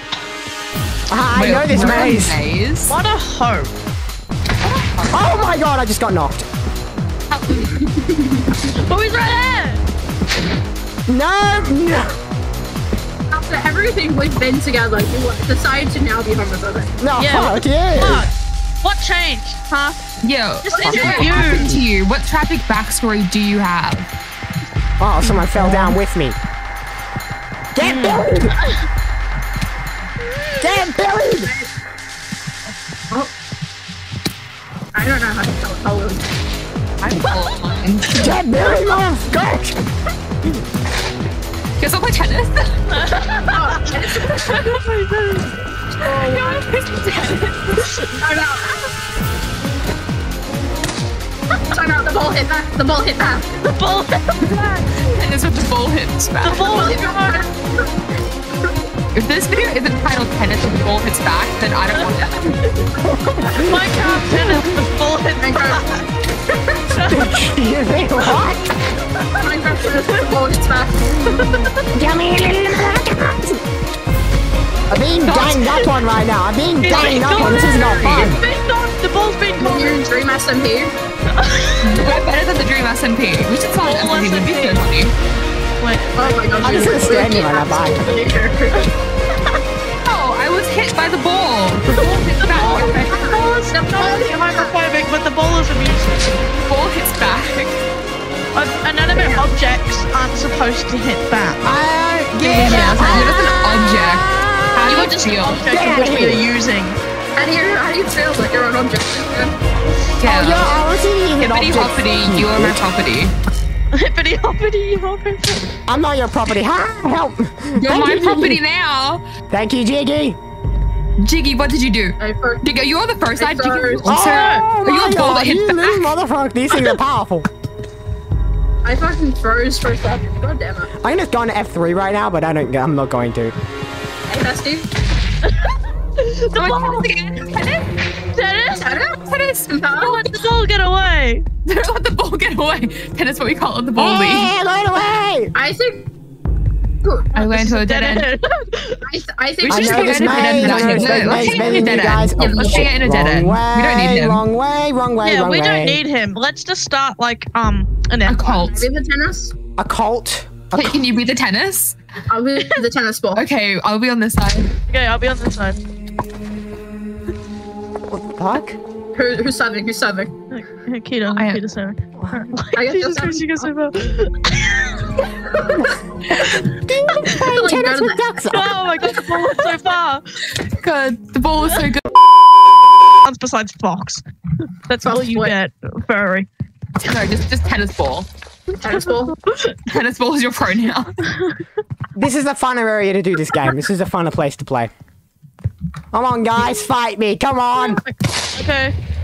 Ah, I know this maze. maze? What a hoe. Oh my god, I just got knocked. Oh, he's right No, no. After everything we've been together, you decided to now be homophobic. No, Yeah, fuck there! you. Fuck. What changed, huh? Yo, Just what happened you. to you? What tragic backstory do you have? Oh, someone fell down with me. Get mm. buried! Get buried! Oh. I don't know how to tell colors. I'm blind. Get buried, motherfucker! Guess I'll play tennis. Time out. Time out. The ball hit back. The ball hit back. The ball. tennis with the ball hits back. The ball is gone. If this video isn't titled tennis with the ball hits back, then I don't want it. Minecraft tennis. The ball hit What? The ball. Come here, little motherfuckers! I'm being ganged up on right now. I'm being ganged up on. This is not fun. It's been gone. The ball's been gone. You're Dream SMP. We're better than the Dream SMP. We should sign All SMP. SMP. Wait. Oh my god. I'm just gonna stand here and bye. Oh, I was hit by the ball. The ball hits The ball, the ball is not only homophobic, but the ball is abusive. Uh, Inanimate objects aren't supposed to hit back. I Yeah, get so you're just an object. How do You you are just an feel? object Get which we are using. How do you how do you feel like you're an object? Oh, yeah, Yeah. I was eating an Hippity object. hoppity, you are my property. Hippity hoppity hoppity. I'm not your property. Ha! Help! You're Thank my you, property Jiggy. now. Thank you, Jiggy. Jiggy, what did you do? I first Jiggy, you're the first I side. Jiggy, first- also, oh are you my a ball god, you hits little motherfucker. These things are powerful. I fucking froze for a second. God damn it. I'm just going to F3 right now, but I don't. I'm not going to. Hey, Bestie. The! Oh, tennis. Tennis! Tennis? Tennis. Don't Huh? let the ball get away! Don't let the ball get away. Tennis, what we call it, the ball league. Hey, going away! I think. I went to a dead end. I, I think We I should know just this go to a dead end maze. I know this him. maze. Let's Maze, take maze, a dead guys. end. Oh, Let's take it in a dead wrong end. We don't need him. Wrong way, wrong way, yeah, wrong we don't need him. Let's just start like um an A F1. cult. I'll be the tennis. A cult. A Hey, can you be the tennis? I'll be the tennis ball. Okay, I'll be on this side. Okay, I'll be on this side. What the fuck? Who, who's serving? Who's serving? Hey, Keto, I- Keto seven. I guess Jesus that's- Christ, you guys so bad. Like, go Tennis with the- ducks on. Oh my god, the ball went so far. Good. The ball was so good. That's besides Fox. That's all you what? get, furry. No, just just tennis ball. tennis ball. Tennis ball is your pronoun. This is a funner area to do this game. This is a funner place to play. Come on, guys, fight me. Come on. Okay,